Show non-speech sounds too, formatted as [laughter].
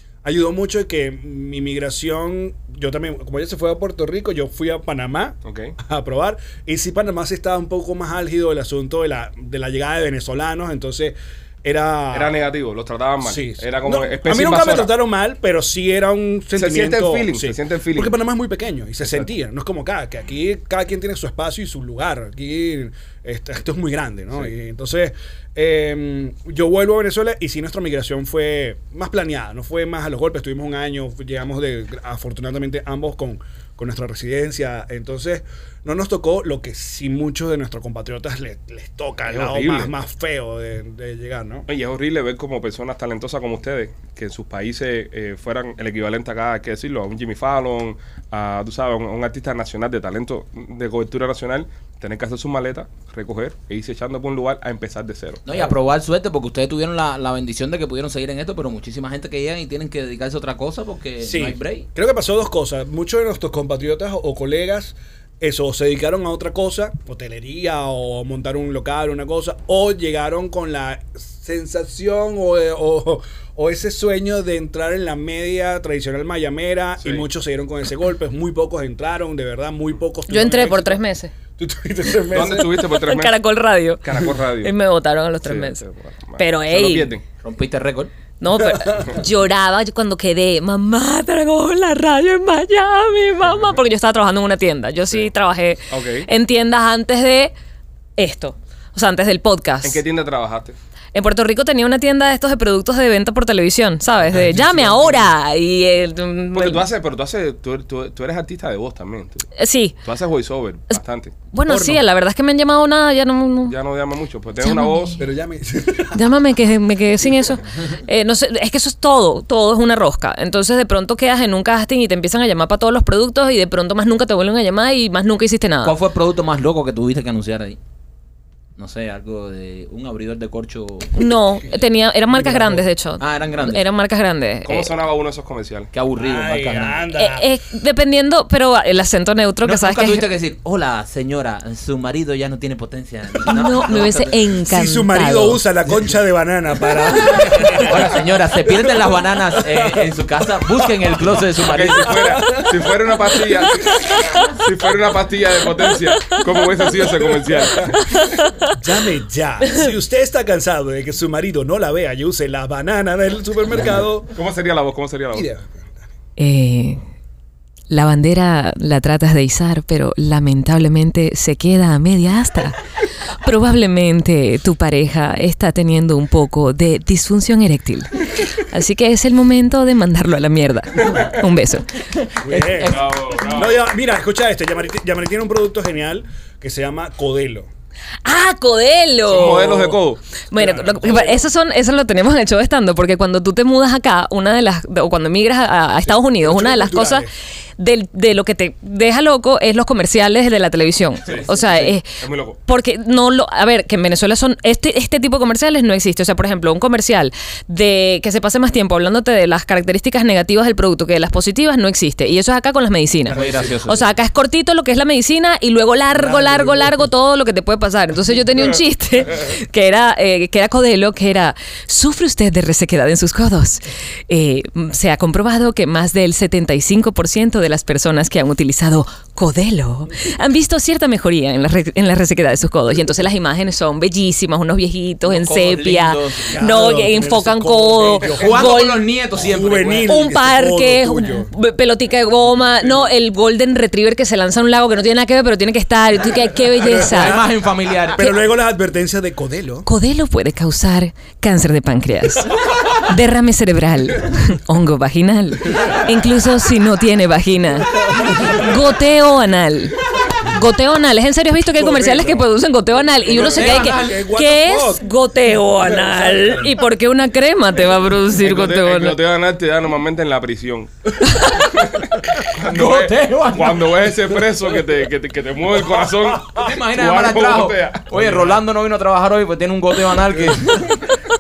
Ayudó mucho que mi migración, yo también, como ella se fue a Puerto Rico, yo fui a Panamá Ok. [laughs] a probar. Y si Panamá sí estaba un poco más álgido el asunto de la, de la llegada de venezolanos, entonces era... Era negativo, los trataban mal. Sí, sí. Era como No, especie A mí nunca me invasora. trataron mal, pero sí era un sentimiento... siente el feeling, sí. se siente el feeling. Porque Panamá es muy pequeño y se sentía. No es como acá, que aquí cada quien tiene su espacio y su lugar. Aquí esto, esto es muy grande, ¿no? Y entonces eh, yo vuelvo a Venezuela y sí nuestra migración fue más planeada, no fue más a los golpes. Estuvimos un año, llegamos de, afortunadamente ambos con, con nuestra residencia. Entonces no nos tocó lo que sí muchos de nuestros compatriotas les, les toca, Es el lado horrible. más, más feo de, de llegar, ¿no? Y es horrible ver como personas talentosas como ustedes, que en sus países eh, fueran el equivalente acá, hay que decirlo, a un Jimmy Fallon, a, tú sabes, a un, a un artista nacional de talento, de cobertura nacional, tener que hacer sus maletas, recoger e irse echando por un lugar a empezar de cero. No, y a probar suerte porque ustedes tuvieron la, la bendición de que pudieron seguir en esto, pero muchísima gente que llegan y tienen que dedicarse a otra cosa porque Sí. no hay break. Creo que pasó dos cosas. Muchos de nuestros compatriotas o, o colegas, eso, se dedicaron a otra cosa, hotelería o montar un local, una cosa, o llegaron con la sensación o, eh, o- o ese sueño de entrar en la media tradicional mayamera Sí. y muchos se dieron con ese golpe. Muy pocos entraron, de verdad, muy pocos. Yo tuvieron entré por éxito. tres meses. Tú tuviste tres meses. ¿Dónde estuviste por tres En meses? Caracol Radio. Caracol [laughs] Radio. Y me votaron a los tres Sí, meses. sí, bueno, bueno. Pero, Se lo ey. pierden. Rompiste el récord. [laughs] No, pero lloraba yo cuando quedé, mamá, tragó la radio en Miami, mamá, porque yo estaba trabajando en una tienda. Yo sí, trabajé Ok. en tiendas antes de esto, o sea, antes del podcast. ¿En qué tienda trabajaste? En Puerto Rico tenía una tienda de estos de productos de venta por televisión, Ah, ¿sabes? De llame ahora y el- mm, Porque tú haces, pero tú haces, tú, tú- tú eres artista de voz también. Tú, Eh, Sí. tú haces voiceover bastante. Bueno, sí, la verdad es que me han llamado nada, ya no, no- Ya no llama mucho, pues tienes una voz. Pero ya me... Llámame, que me quedé [laughs] sin eso. Eh, no sé, es que eso es todo, todo es una rosca. Entonces de pronto quedas en un casting y te empiezan a llamar para todos los productos y de pronto más nunca te vuelven a llamar y más nunca hiciste nada. ¿Cuál fue el producto más loco que tuviste que anunciar ahí? No sé, algo de un abridor de corcho. No, tenía, eran marcas grandes, de hecho. Ah, eran grandes. Eran marcas grandes. ¿Cómo Eh, sonaba uno de esos comerciales? Qué aburrido, Ay, marca grande. anda. eh, eh, dependiendo, pero el acento neutro No, que sabes nunca que. tuviste que decir, hola señora, su marido ya no tiene [laughs] potencia. No, me hubiese nunca- encantado. si su marido usa la concha de banana para... [laughs] Hola señora, se pierden las bananas eh, en su casa, busquen el closet de su Ok, marido. si, fuera, si fuera una pastilla, si fuera una pastilla de potencia, ¿cómo hubiese sido ese comercial? Llame ya. Si usted está cansado de que su marido no la vea y use la banana del supermercado, ¿Cómo sería la voz? ¿Cómo sería la voz? mira. Eh, la bandera la tratas de izar, pero lamentablemente se queda a media asta. Probablemente tu pareja está teniendo un poco de disfunción eréctil. Así que es el momento de mandarlo a la mierda. Un beso. Bien. Bravo, bravo. No, ya- mira, escucha esto. Yamari, Yamari tiene un producto genial que se llama Codelo. ¡Ah, Codelo! Son modelos de codo. Bueno, lo- eso, son, eso lo tenemos en el show estando, porque cuando tú te mudas acá, una de las, o cuando emigras a, a Estados Unidos, Los una de las choques cosas, culturales. del- de lo que te deja loco es los comerciales de la televisión. o sea, es, Es muy loco. porque no lo. A ver, que en Venezuela son. Este, este tipo de comerciales no existe. O sea, por ejemplo, un comercial de que se pase más tiempo hablándote de las características negativas del producto que de las positivas no existe. Y eso es acá con las medicinas. Muy gracioso. O sea, acá es cortito lo que es la medicina y luego largo, largo, largo todo lo que te puede pasar. Entonces yo tenía un chiste que era, eh, que era Codelo, que era, ¿sufre usted de resequedad en sus codos? Eh, se ha comprobado que más del 75% de las personas que han utilizado Codelo han visto cierta mejoría en la, re- en la resequedad de sus codos. Y entonces las imágenes son bellísimas, unos viejitos en codos sepia, lindos, no claro, que tener enfocan ese codo codo, bello. Jugando gol- con los nietos siempre. Juvenil. un ese parque, codo tuyo. un- be- pelotica de goma, no, el golden retriever que se lanza a un lago que no tiene nada que ver, pero tiene que estar. Y tú, qué, qué La belleza. imagen familiar. Pero luego las advertencias de Codelo. Codelo puede causar cáncer de páncreas, derrame cerebral, [laughs] hongo vaginal, incluso si no tiene vagina, goteo anal. Goteo anal, es en serio, has visto que hay comerciales que producen goteo anal y uno se Goteo queda y anal, que, eh, what ¿qué the es fuck? goteo anal? ¿Y por qué una crema te va a producir El goteo, goteo el anal? goteo anal te da normalmente en la [laughs] prisión. cuando, Goteo ves, anal. cuando ves ese preso que te, que te, que te mueve el corazón. ¿Tú [laughs] te imaginas tu llamar al alma trabajo? gotea. Oye, Rolando no vino a trabajar hoy, pues tiene un goteo [laughs] anal que.